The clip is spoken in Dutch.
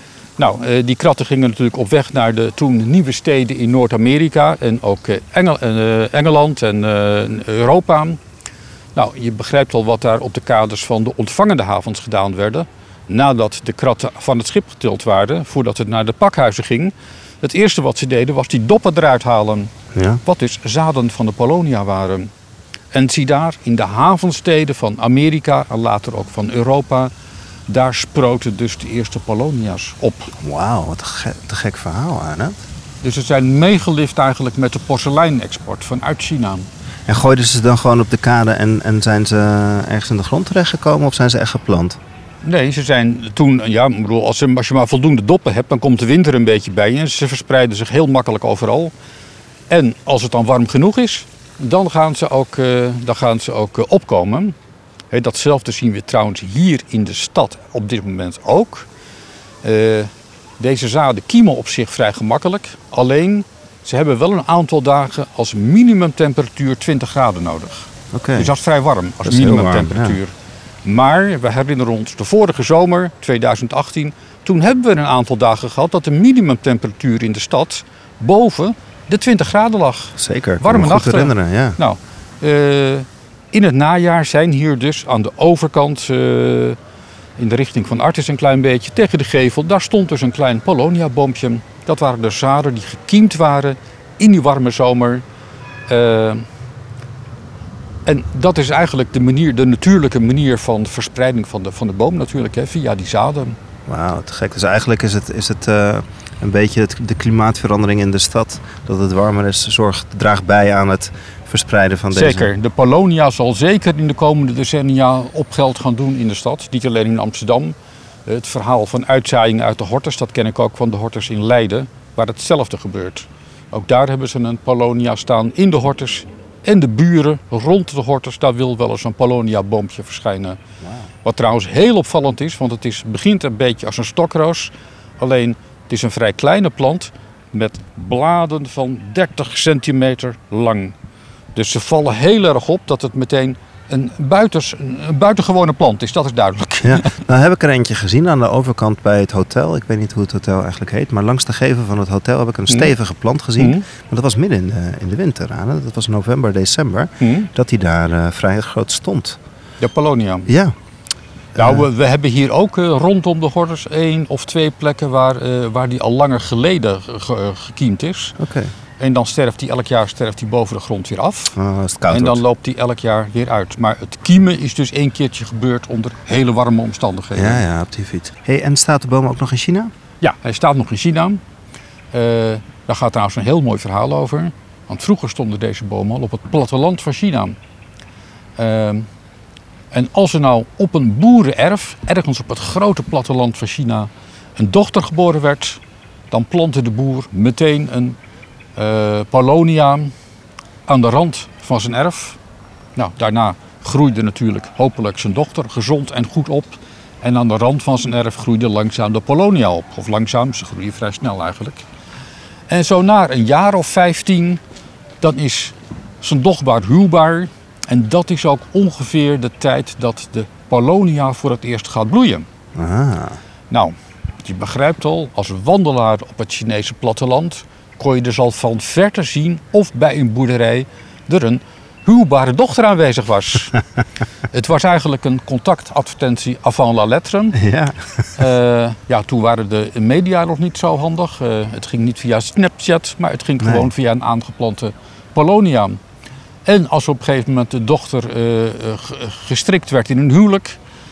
Nou, eh, die kratten gingen natuurlijk op weg naar de toen nieuwe steden in Noord-Amerika en ook eh, Engel- eh, Engeland en Europa. Nou, je begrijpt al wat daar op de kaders van de ontvangende havens gedaan werden. Nadat de kratten van het schip getild waren, voordat het naar de pakhuizen ging. Het eerste wat ze deden was die doppen eruit halen. Ja. Wat dus zaden van de Polonia waren. En zie daar, in de havensteden van Amerika en later ook van Europa, daar sproten dus de eerste Polonia's op. Wauw, wat een ge- te gek verhaal, Arend. Dus ze zijn meegelift eigenlijk met de porseleinexport vanuit China. En gooiden ze dan gewoon op de kade en, en zijn ze ergens in de grond terechtgekomen of zijn ze echt geplant? Nee, ze zijn toen, ja, bedoel, als, je, als je maar voldoende doppen hebt, dan komt de winter een beetje bij je. En ze verspreiden zich heel makkelijk overal. En als het dan warm genoeg is, dan gaan ze ook, eh, dan gaan ze ook eh, opkomen. Datzelfde zien we trouwens hier in de stad op dit moment ook. Eh, deze zaden kiemen op zich vrij gemakkelijk. Alleen, ze hebben wel een aantal dagen als minimumtemperatuur 20 graden nodig. Oké. Dus dat is vrij warm als minimumtemperatuur. Maar we herinneren ons de vorige zomer, 2018, toen hebben we een aantal dagen gehad dat de minimumtemperatuur in de stad boven de 20 graden lag. Zeker, ik kan Warme nachten. herinneren. Ja. Nou, eh, in het najaar zijn hier dus aan de overkant, eh, in de richting van Artis een klein beetje, tegen de gevel, daar stond dus een klein Polonia-boompje. Dat waren de zaden die gekiemd waren in die warme zomer. Eh, en dat is eigenlijk de, manier, de natuurlijke manier van verspreiding van de, van de boom natuurlijk, hè, via die zaden. Wauw, te gek. Dus eigenlijk is het, is het eh, een beetje het, de klimaatverandering in de stad. Dat het warmer is, zorgt, draagt bij aan het verspreiden van deze... Zeker, de Polonia zal zeker in de komende decennia op geld gaan doen in de stad. Niet alleen in Amsterdam. Het verhaal van uitzaaiing uit de hortus, dat ken ik ook van de hortus in Leiden, waar hetzelfde gebeurt. Ook daar hebben ze een Polonia staan in de hortus. En de buren rond de hortus, daar wil wel eens een Polonia-boompje verschijnen. Wat trouwens heel opvallend is, want het is, begint een beetje als een stokroos. Alleen het is een vrij kleine plant met bladen van 30 centimeter lang. Dus ze vallen heel erg op dat het meteen een, buitens, een buitengewone plant is, dat is duidelijk. Ja, nou heb ik er eentje gezien aan de overkant bij het hotel. Ik weet niet hoe het hotel eigenlijk heet. Maar langs de gevel van het hotel heb ik een Mhm. stevige plant gezien. Mhm. Maar dat was midden in de, in de winter. Aan, dat was november, december. Hm? Dat die daar eh, vrij groot stond. De Polonia. Ja. Nou, Eh, we, we hebben hier ook eh, rondom de hortus één of twee plekken waar, waar die al langer geleden ge- gekiemd is. Oké. En dan sterft die elk jaar sterft die boven de grond weer af. Als het koud en dan wordt. loopt die elk jaar weer uit. Maar het kiemen is dus één keertje gebeurd onder hele warme omstandigheden. Ja, ja, op die fiets. Hey, en staat de boom ook nog in China? Ja, hij staat nog in China. Eh, daar gaat trouwens een heel mooi verhaal over. Want vroeger stonden deze bomen al op het platteland van China. Ehm, en als er nou op een boerenerf, ergens op het grote platteland van China, een dochter geboren werd, dan plantte de boer meteen een eh Polonia aan de rand van zijn erf. Nou, daarna groeide natuurlijk hopelijk zijn dochter gezond en goed op. En aan de rand van zijn erf groeide langzaam de Polonia op. Of langzaam, ze groeien vrij snel eigenlijk. En zo na een jaar of 15, dan is zijn dochter huwbaar. En dat is ook ongeveer de tijd dat de Polonia voor het eerst gaat bloeien. Ah, Nou, je begrijpt al, als wandelaar op het Chinese platteland kon je dus al van verte zien of bij een boerderij er een huwbare dochter aanwezig was. het was eigenlijk een contactadvertentie avant la lettre. ja. Eh, ja, toen waren de media nog niet zo handig. Eh, het ging niet via Snapchat, maar het ging Nee. gewoon via een aangeplante Polonia. En als op een gegeven moment de dochter eh, ge- gestrikt werd in een huwelijk,